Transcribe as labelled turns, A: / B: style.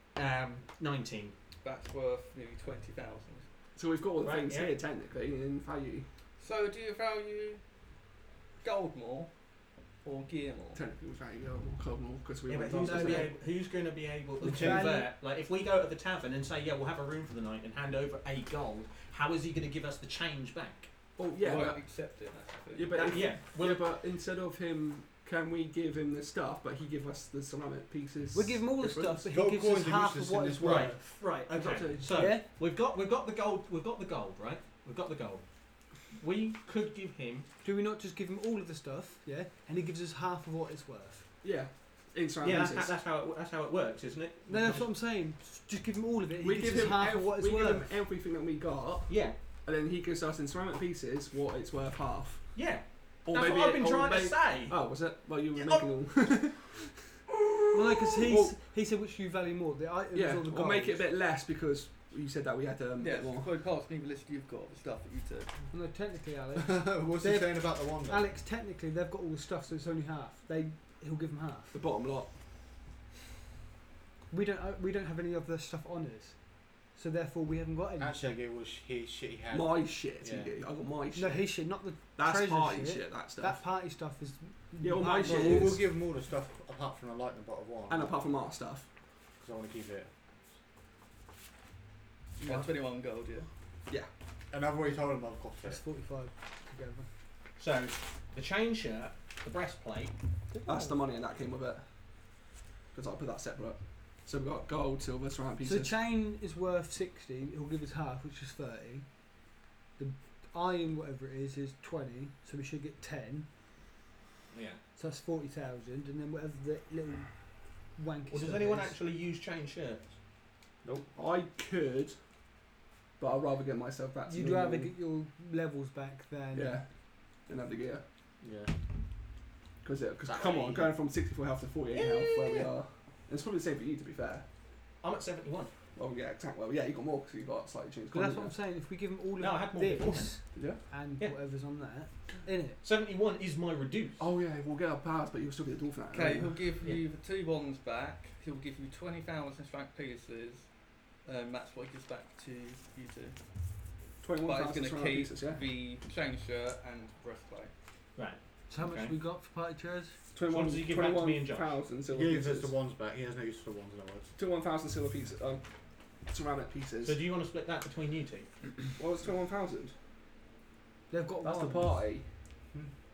A: um, 19.
B: That's worth nearly 20,000.
C: So we've got all the
A: Right,
C: things
A: yeah.
C: here technically in value.
B: So do you value gold more or gear more?
C: Technically, we value a more cold more because we
A: Yeah, but
C: went
A: who's
C: last
A: going, to be
C: time.
A: able, who's going to be able to
D: The
A: convert?
D: value-
A: Like, if we go to the tavern and say, yeah, we'll have a room for the night and hand over a gold, how is he going to give us the change back?
C: Well, yeah,
B: You won't
C: but,
B: accept it, that's the thing.
C: yeah, but
A: That-
C: if-
A: Uh, yeah. Well,
C: yeah, but instead of him, can we give him the stuff? But he give us the ceramic pieces.
D: We give him all the
C: different?
D: stuff, but he
E: Gold
D: gives
E: coins
D: us
E: are
D: half
E: useless
D: of
E: in
D: what
E: this
D: it's
E: world.
D: worth.
A: right, right, okay.
C: Exactly.
A: So,
D: yeah.
A: we've got we've got the gold, we've got the gold, right? We've got the gold. We could give him
D: Do we not just give him all of the stuff? Yeah, and he gives us half of what it's worth.
C: Yeah, in ceramic
A: Yeah, that's,
C: pieces.
A: how- that's how it, that's how it works, isn't it?
D: No, that's what I'm saying. Just give him all of it. He
C: we
D: gives
C: give
D: us
C: him
D: half
C: ev-
D: of what it's
C: we
D: worth.
C: give him everything that we got,
A: Yeah,
C: and then he gives us in ceramic pieces what it's worth half.
A: yeah.
C: Or
A: that's
C: maybe
A: what I've been
C: or
A: trying
C: maybe-
A: to say.
C: Oh, was it? Well, you were
A: Yeah,
C: making all.
D: Well, no, because he
C: Well-
D: he said which you value more, the items
C: yeah,
D: or the
C: or
D: gold.
C: make it a bit less because you said that we had um, a
B: Yeah,
C: bit
B: so
C: more.
B: probably pass me the list you've got, the stuff that you took.
D: No, technically, Alex.
E: What's he
D: They've-
E: saying about the one? then?
D: Alex, technically, they've got all the stuff, so it's only half. They he'll give them half.
C: The bottom lot.
D: We don't uh, we don't have any of the stuff on us, so therefore we haven't got any.
E: Actually, I gave what he shit he had.
C: My shit.
E: Yeah.
C: you- I got my shit.
D: no, his shit, not the
C: That's
D: treasure
C: party shit.
D: shit.
C: that stuff.
D: that party stuff is.
C: Yeah, well, my
D: half
E: Well,
C: shit
D: of it.
E: we'll,
C: is-
E: we'll give him all the stuff apart from the lightning bolt of one.
C: and apart from our stuff.
E: Because I want to keep it.
B: You got 21 gold, yeah.
E: And I've already told him I've got
D: That's
E: it.
D: forty-five together.
A: So, the chain shirt, the breastplate.
C: That's
D: Oh.
C: the money, and that came with it. Because I put that separate. So we've got gold, silver, ceramic
D: So the
C: pieces.
D: chain is worth sixty. He'll give us half, which is thirty. The iron, whatever it is, is twenty. So we should get ten.
A: Yeah.
D: So that's forty thousand, and then whatever the little wanky.
A: Well, does
D: stuff
A: anyone
D: is.
A: actually use chain shirts?
C: I could, but I'd rather get myself back to
D: You'd
C: normal.
D: rather get your levels back than
C: Yeah. Than have the gear.
E: Yeah.
C: Because because
A: That
C: come
A: way-
C: on, going from 64 health to 48 health where we are. And it's probably the same for you, to be fair.
A: I'm at 71.
C: Well, yeah, exactly. Well, yeah, you got more because you got slightly changed.
D: But that's what I'm
C: colour,
D: saying. If we give them all
A: No, I
D: of
A: had more before
D: this
C: yeah. Yeah.
D: and
A: Yeah.
D: whatever's on that, in it.
A: 71 is my reduced.
C: Oh yeah, we'll get our powers, but you'll still get the dwarf out.
B: Okay, he'll give
A: Yeah.
B: you the two wands back. He'll give you 20,000 franc pieces. Um, that's what he gives back to you two. But he's
C: 21,000
B: going to
C: ceramic
B: keep
C: pieces, yeah.
B: the chain shirt and breastplate.
A: Right.
D: So how much
A: Okay.
D: have we got for party chairs?
A: what does he give back to me and Josh?
C: 21,000
E: He
C: silver
E: gave us
C: pieces.
E: the ones back. He has no use for the ones in other words.
C: 21,000 silver pieces. Um, ceramic pieces.
A: So, do you want to split that between you two?
C: well, it's 21,000.
D: They've got
C: That's the
D: wands.
C: party.